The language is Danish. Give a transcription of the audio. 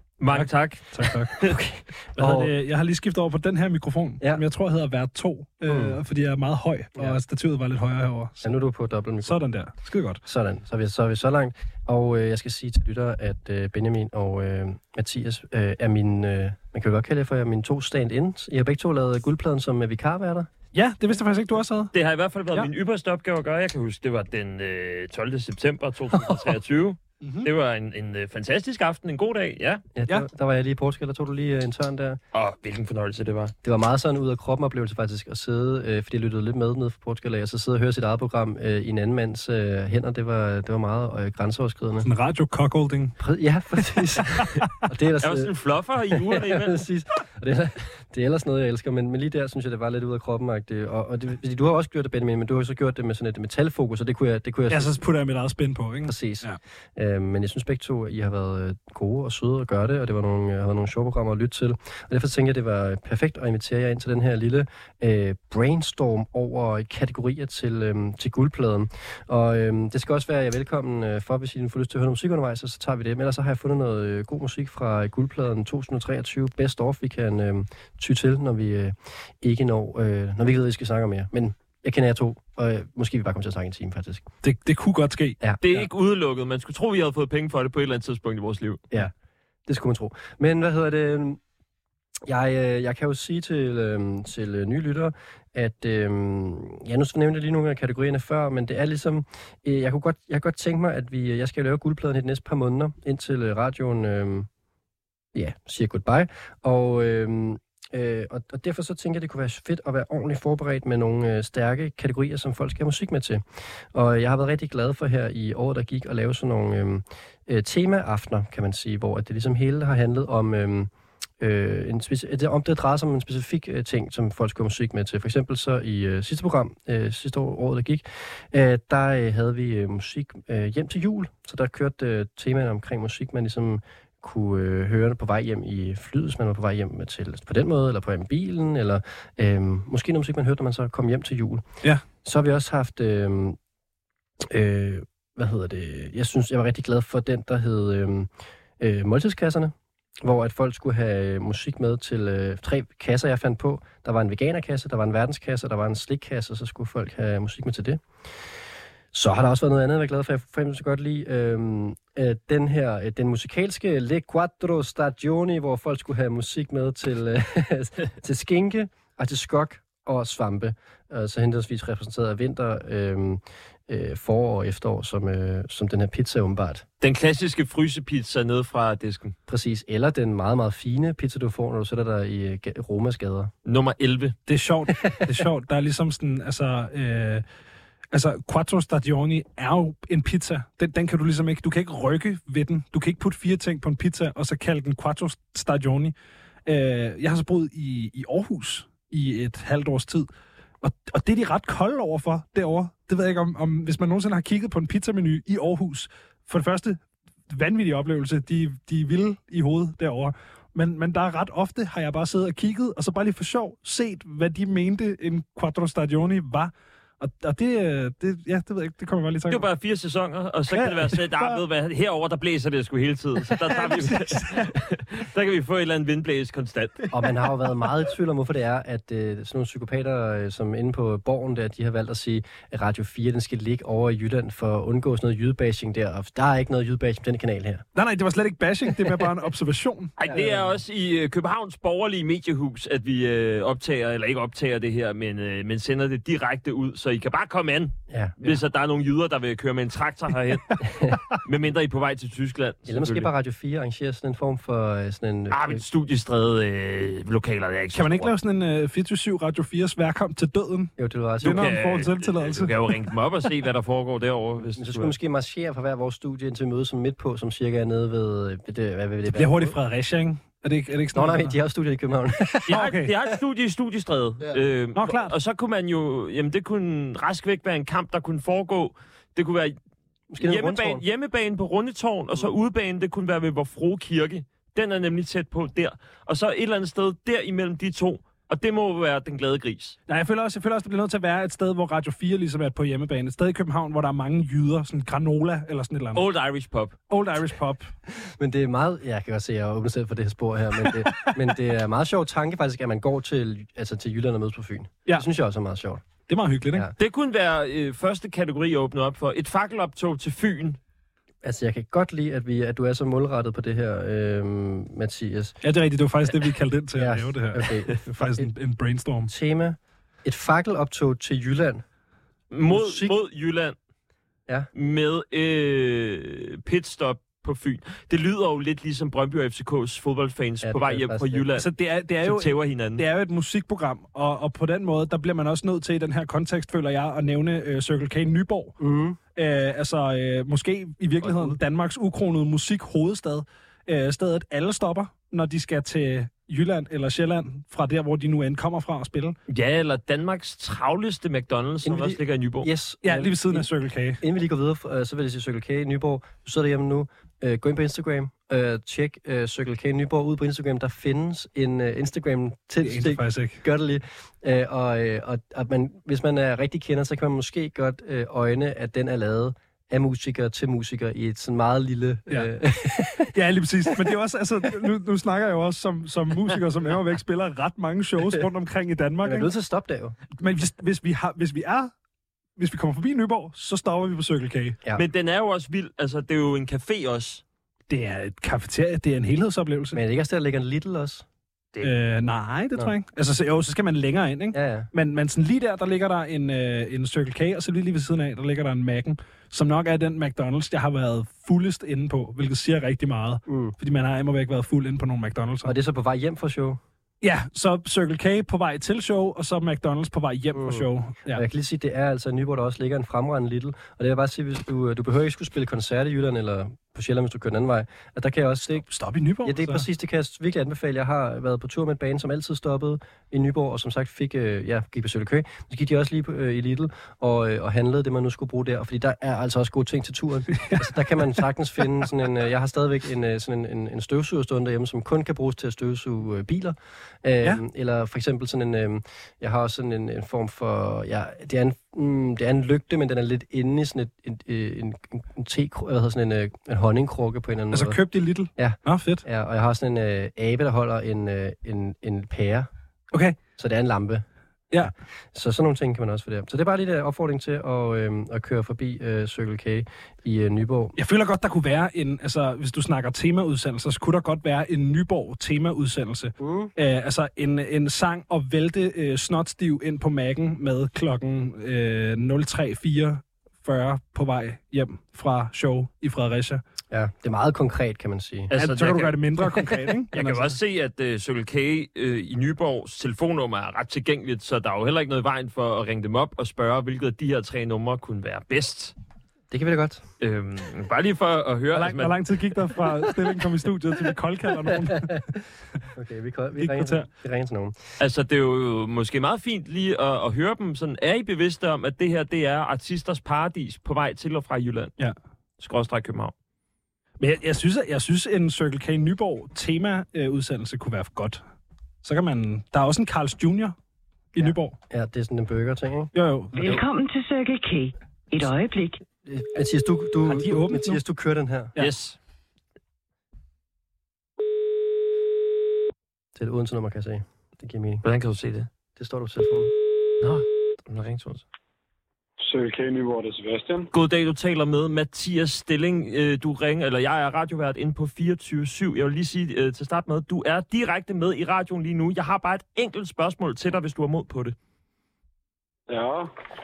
Mange tak. Tak, tak. Okay. Hvad hedder det? Jeg har lige skiftet over på den her mikrofon, Ja. Mm. ja. som jeg tror hedder vært 2, øh, fordi jeg er meget høj, og Ja. stativet var lidt højere herovre. Ja, Så, nu er du på dobbelt sådan der. Skide godt. Sådan, så er vi så, er vi så langt. Og øh, jeg skal sige til lytter, at øh, Benjamin og øh, Mathias øh, er min, øh, man kan jo godt kalde jer for jer, mine to stand-ins. I har begge to lavet guldpladen som øh, vikarværter. Ja, det vidste jeg faktisk ikke, du også havde. Det har i hvert fald været Ja. ja. min ypperste opgave at gøre. Jeg kan huske, det var den øh, 12. september 2023. Mhm. det var en, en øh, fantastisk aften, en god dag, ja. Ja, ja. Ja. Der, der var jeg lige i Portugal, der tog du lige øh, en tørn der. Og hvilken fornøjelse det var. Det var meget sådan ud af kroppen oplevelse faktisk at sidde, øh, fordi jeg lyttede lidt med nede fra Portugal, og jeg så sidde og høre sit eget program øh, i en anden mands øh, hænder. Det var, det var meget øh, grænseoverskridende. En radio cockholding. Præ- Ja, præcis. og det er ellers, Jeg var sådan en fluffer i ugerne Ja, imellem. præcis. Og det, er, det er ellers noget, jeg elsker, men, men lige der synes jeg, det var lidt ud af kroppen. Og, og det, fordi du har også gjort det, Benjamin, men du har jo så gjort det med sådan et metalfokus, og det kunne jeg, det kunne jeg Ja, så putter jeg mit eget spænd på, ikke? præcis. Mm. Ja. Øhm, men jeg synes begge to, at I har været øh, gode og søde at gøre det, og det var nogle, øh, har været nogle sjove programmer at lytte til. Og derfor tænkte jeg, at det var øh, perfekt at invitere jer ind til den her lille øh, brainstorm over kategorier til, øhm, til guldpladen. Og øhm, det skal også være, at jeg er velkommen øh, for, hvis I får lyst til at høre noget musik undervejs, og så tager vi det. Men ellers så har jeg fundet noget øh, god musik fra øh, guldpladen 2023, best of, vi kan øh, ty til, når vi øh, ikke når, øh, når vi ikke ved, hvad vi skal snakke om mere. Men jeg kender jer to, og øh, måske vi bare kommer til at snakke en time, faktisk. Det, det kunne godt ske. Ja. Det er ikke udelukket. Man skulle tro, vi havde fået penge for det på et eller andet tidspunkt i vores liv. Det skulle man tro. Men hvad hedder det? Jeg, øh, jeg kan jo sige til, øh, til øh, nye lyttere, at øh, ja, nu nævnte jeg lige nogle af kategorierne før, men det er ligesom, øh, jeg kunne godt, jeg kan godt tænke mig, at vi, øh, jeg skal jo lave guldpladen i de næste par måneder, indtil øh, radioen, øh, ja, siger goodbye, og, øh, øh, og, og derfor så tænker jeg, det kunne være fedt at være ordentligt forberedt med nogle øh, stærke kategorier, som folk skal have musik med til. Og jeg har været rigtig glad for her i året, der gik, at lave sådan nogle... Øh, øh, temaaftener, kan man sige, hvor at det ligesom hele har handlet om... Øh, Øh, en speci- det, om det drejer sig om en specifik øh, ting, som folk skulle have musik med til. For eksempel så i øh, sidste program, øh, sidste år, året, der gik, øh, der øh, havde vi øh, musik øh, hjem til jul. Så der kørte øh, temaerne omkring musik, man ligesom kunne øh, høre på vej hjem i flyet, hvis man var på vej hjem med til på den måde, eller på vej med bilen, eller øh, måske noget musik, man hørte, når man så kom hjem til jul. Ja. Så har vi også haft øh, øh, hvad hedder det, jeg synes, jeg var rigtig glad for den, der hed øh, øh, måltidskasserne, hvor at folk skulle have øh, musik med til øh, tre kasser, jeg fandt på. Der var en veganerkasse, der var en verdenskasse, og der var en slikkasse, og så skulle folk have musik med til det. Så har der også været noget andet, jeg er glad for. Jeg for eksempel så godt lide øhm, øh, den her, øh, den musikalske Le Quattro Stagioni, hvor folk skulle have musik med til, øh, til skinke og til skok og svampe. Øh, så henholdsvis repræsenteret af vinter, øhm, øh, forår og efterår, som, øh, som den her pizza åbenbart. Den klassiske frysepizza ned fra disken. Præcis. Eller den meget, meget fine pizza, du får, når du sætter dig i øh, ga- romaskader. Nummer 11. Det er sjovt. Det er sjovt. Der er ligesom sådan, altså... Øh, Altså, quattro stagioni er jo en pizza. Den, den kan du ligesom ikke... Du kan ikke rykke ved den. Du kan ikke putte fire ting på en pizza, og så kalde den quattro stagioni. Øh, jeg har så boet i, i Aarhus i et halvt års tid, og, og det er de ret kolde overfor derovre. Det ved jeg ikke, om, om hvis man nogensinde har kigget på en pizzamenu i Aarhus. For det første, vanvittig oplevelse. De, de er vilde i hovedet derovre. Men, men der er ret ofte, har jeg bare siddet og kigget, og så bare lige for sjov set, hvad de mente, en quattro stagioni var. Og, og det, øh, det, ja, det ved jeg ikke, det kommer jeg bare lige i Det tanke er jo bare fire sæsoner, og så kan Ja, det være sådan, bare- at ved du hvad, herover der blæser det sgu hele tiden. Så der, tager vi, der kan vi få et eller andet vindblæs konstant. Og man har jo været meget i tvivl om, hvorfor det er, at øh, sådan nogle psykopater, øh, som inde på borgen der, de har valgt at sige, at Radio 4, den skal ligge over i Jylland for at undgå sådan noget jydebashing der. Og der er ikke noget jydebashing på den kanal her. Nej, nej, det var slet ikke bashing, det var bare en observation. Ej, det er også i øh, Københavns borgerlige mediehus, at vi øh, optager, eller ikke optager det her, men, øh, men sender det direkte ud, så I kan bare komme an, Ja. hvis at der er nogle jyder, der vil køre med en traktor herhen. Medmindre I er på vej til Tyskland. Eller måske bare Radio 4 arrangerer sådan en form for øh, sådan en... øh, Ah, men studiestræde øh, lokaler, det er ikke så Kan man ikke stort. lave sådan en øh, 24-7 Radio 4's værkom til døden? jo, det var altså... Du kan- Nå, får en selvtilladelse. Du kan jo ringe dem op og se, hvad der foregår derovre. Hvis Men det så skulle skulle vi være. måske marchere fra hver vores studie ind til møde som midt på, som cirka er nede ved... øh, ved det, hvad vil det Det er være? hurtigt Fredericia, ikke? Er det ikke, er det ikke Nå sådan nej, de har jo studiet i København. De Okay. har, okay. de har et studie i studiestrædet. Ja. Øh, Nå, klart. Og så kunne man jo... Jamen, det kunne rask væk være en kamp, der kunne foregå. Det kunne være Måske nede ved hjemmebane, Rundtårn. hjemmebane på Rundetårn, og så udebane, det kunne være ved Vorfro Kirke. Den er nemlig tæt på der. Og så et eller andet sted der imellem de to. Og det må jo være den glade gris. Nej, jeg føler, også, jeg føler også, det bliver nødt til at være et sted, hvor Radio 4 ligesom er på hjemmebane. Et sted i København, hvor der er mange jyder, sådan granola eller sådan et eller andet. Old Irish Pop. Old Irish Pop. Men det er meget... Ja, jeg kan godt se, at jeg er åbnet selv for det her spor her, men det, men det er meget sjov tanke faktisk, at man går til, altså, til Jylland og mødes på Fyn. Ja. Det synes jeg også er meget sjovt. Det er meget hyggeligt, ikke? Ja. Det kunne være øh, første kategori, jeg åbner op for. Et fakkeloptog til Fyn. Altså, jeg kan godt lide, at, vi, at du er så målrettet på det her, øh, Mathias. Ja, det er rigtigt. Det var faktisk det, vi kaldte ind til Ja, at lave det her. okay. Det er faktisk en, en brainstorm. Tema. Et fakkeloptog til Jylland. mod, Musik. mod Jylland Ja. med øh, pitstop på Fyn. Det lyder jo lidt ligesom Brøndby og FCK's fodboldfans Ja, ja, det på vej gør hjem det fra faktisk lidt. Jylland, Altså, så, det er, det er jo, jo... tæver hinanden. Det er jo et musikprogram, og, og på den måde, der bliver man også nødt til i den her kontekst, føler jeg, at nævne øh, Circle K Nyborg. Mm. Øh, altså, øh, måske i virkeligheden Danmarks ukronede musikhovedstad. Øh, stedet alle stopper, når de skal til Jylland eller Sjælland, fra der, hvor de nu end kommer fra og spiller. Ja, eller Danmarks travleste McDonald's, som vi også lige- ligger i Nyborg. Yes. Ja, lige ved siden af Circle K. Inden vi lige går videre, øh, så vil jeg sige Circle K i Nyborg. Du sidder derhjemme nu. Øh, Gå ind på Instagram. Øh, Tjek øh, Circle K i Nyborg ud på Instagram. Der findes en øh, Instagram Det er det til faktisk ikke. Gør det lige. Øh, og øh, og at man, hvis man er rigtig kender, så kan man måske godt øh, øjne, at den er lavet af musikere til musikere i et sådan meget lille... Ja. Øh, Ja, lige præcis. Men det er også, altså, nu, nu snakker jeg jo også som, som musiker, som er væk spiller ret mange shows rundt omkring i Danmark. man er Ikke? nødt til at stoppe der jo. Men hvis, hvis, vi har, hvis vi er hvis vi kommer forbi Nyborg, så stopper vi på Circle K. Ja. Men den er jo også vild. Altså, det er jo en café også. Det er et kafeterie, det er en helhedsoplevelse. Men er det ikke også der, der ligger en Little også? Øh, nej, det Nå. tror jeg ikke. Altså, så, jo, så skal man længere ind, ikke? Ja, ja. Men, men sådan lige der, der ligger der en, øh, en Circle K, og så lige, lige ved siden af, der ligger der en Mac'en, som nok er den McDonald's, jeg har været fuldest inde på, hvilket siger rigtig meget. Mm. Fordi man har imod væk været fuld inde på nogle McDonald's. Og det er så på vej hjem fra show. Ja, så Circle K på vej til show, og så McDonald's på vej hjem fra Mm. show. Ja. Ja. Og jeg kan lige sige, det er altså i Nyborg, der også ligger en fremragende Little. Og det vil jeg bare sige, hvis du, du behøver ikke skulle spille koncert i Jylland eller på Sjælland, hvis du kører den anden vej. At der kan jeg også... Det, Stop i Nyborg. ja, det er så. præcis, det kan jeg virkelig anbefale. Jeg har været på tur med en bane, som altid stoppede i Nyborg, og som sagt fik, øh, ja, gik på Sølvkø. Men så gik de også lige på, øh, i Lidl og, øh, og handlede det, man nu skulle bruge der. Fordi der er altså også gode ting til turen. altså, der kan man sagtens finde sådan en... Øh, jeg har stadigvæk en, øh, sådan en, en, en støvsuger stående derhjemme, som kun kan bruges til at støvsuge øh, biler. Øh, Ja. Eller for eksempel sådan en... Øh, jeg har også sådan en, en form for... Ja, det, er en, mm, det er en lygte, men den er lidt inde i sådan et, en, øh, en, en, en, te, hvad hedder sådan en, øh, en honningkrukke på en eller anden Altså måde. køb det Little. Ja. Nå, fedt. Ja, og jeg har sådan en øh, abe, der holder en, øh, en, en pære. Okay. Så det er en lampe. Ja. Så sådan nogle ting kan man også få der. Så det er bare lige der opfordring til at, øh, at køre forbi øh, Circle K i øh, Nyborg. Jeg føler godt, der kunne være en, altså hvis du snakker temaudsendelser, så kunne der godt være en Nyborg temaudsendelse. Mm. Æh, altså en, en sang og vælte øh, snotstiv ind på Mac'en med klokken øh, 03.44 på vej hjem fra show i Fredericia. Ja, det er meget konkret, kan man sige. Altså, så jeg kan du gøre det mindre konkret, ikke? Men Jeg kan altså, jo også se, at øh, Circle K øh, i Nyborgs telefonnummer er ret tilgængeligt, så der er jo heller ikke noget i vejen for at ringe dem op og spørge, hvilket af de her tre numre kunne være bedst. Det kan vi da godt. Øhm, bare lige for at høre... Hvor altså, lang, man- hvor lang tid gik der fra stillingen kom i studiet, til vi koldkalder nogen? Okay, vi, kan, vi, Ikke ringer, kvarter. vi ringer til nogen. Altså, det er jo måske meget fint lige at, at høre dem. Sådan, er I bevidste om, at det her, det er artisters paradis på vej til og fra Jylland? Ja. Skråstrej København. Men jeg, jeg, synes, at, jeg synes, en Circle K Nyborg tema-udsendelse kunne være godt. Så kan man... Der er også en Carl's Jr. i ja. Nyborg. Ja, det er sådan en burger-ting, ikke? Jo, jo. Velkommen til Circle K. Et øjeblik. Øh, Mathias, du, du, Har de du, åbnet nu? Mathias, du kører den her Ja. Ja. Yes. til et Odense nummer, kan jeg se. Det giver mening. Hvordan kan du se det? Det står du på telefonen. Nå, den ring til os. Circle K Nyborg, det er Sebastian. God dag, du taler med Mathias Stilling. Øh, Du ringer, eller jeg er radiovært inde på 24-7. Jeg vil lige sige øh, til start med, du er direkte med i radioen lige nu. Jeg har bare et enkelt spørgsmål til dig, hvis du har mod på det. Ja,